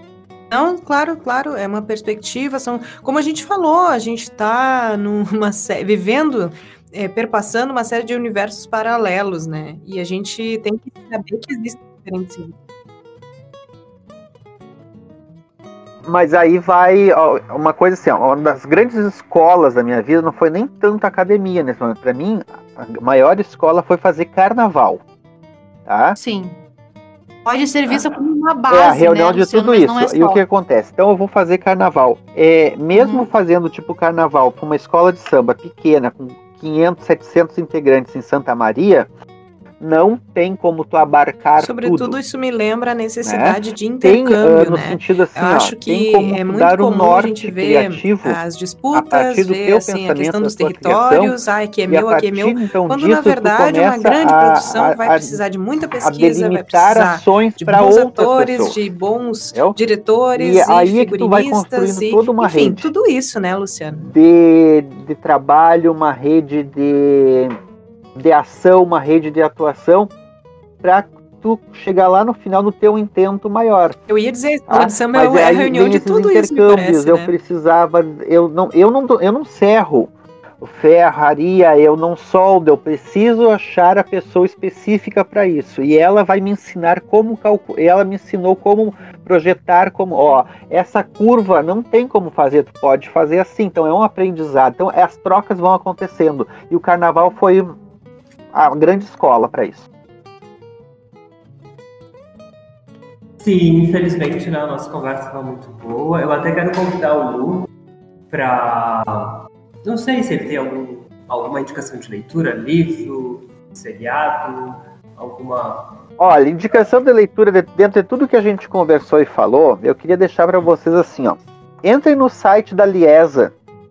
Não, claro, claro, é uma perspectiva, são, como a gente falou, a gente está numa sé- vivendo, é, perpassando uma série de universos paralelos, né? E a gente tem que saber que existem diferentes. Mas aí vai ó, uma coisa assim, ó, uma das grandes escolas da minha vida não foi nem tanto academia nesse momento. Para mim, a maior escola foi fazer carnaval, tá? Sim. Pode ser vista como uma base, é a reunião né, de tudo isso. é e o que acontece? Então eu vou fazer carnaval. É, mesmo Uhum. fazendo tipo carnaval para uma escola de samba pequena, com 500, 700 integrantes em Santa Maria, não tem como tu abarcar Sobretudo, tudo. isso me lembra a necessidade de Tem, intercâmbio, ah, no né? sentido assim, Eu ó, acho que é muito dar um comum a gente ver as a disputas, do ver assim, a questão dos territórios, ah, aqui é a meu, aqui é meu. então, Quando disso, na verdade uma grande a- produção a- vai a- precisar de muita a pesquisa, vai precisar ações de bons atores, pessoas. de bons entendeu? diretores E e, aí é que tu vai figurinistas construindo e, toda uma enfim, rede. tudo isso, né, Luciano? de, de trabalho, uma rede de, de ação, uma rede de atuação, para tu chegar lá no final no teu intento maior. Eu ia dizer, a escola Ah, de samba é mas a reunião de tudo isso, me parece, eu né? precisava, eu não, eu não, eu não serro ferraria, eu não soldo, eu preciso achar a pessoa específica para isso. E ela vai me ensinar como calcular, ela me ensinou como projetar, como, ó, essa curva não tem como fazer, tu pode fazer assim, então é um aprendizado. Então as trocas vão acontecendo. E o carnaval foi a grande escola para isso. Sim, infelizmente né, a nossa conversa estava muito boa. Eu até quero convidar o Lu para. Não sei se ele tem algum, alguma indicação de leitura, livro, seriado, alguma. Olha, indicação de leitura de- dentro de tudo que a gente conversou e falou, eu queria deixar para vocês assim, ó. Entrem no site da Liesa,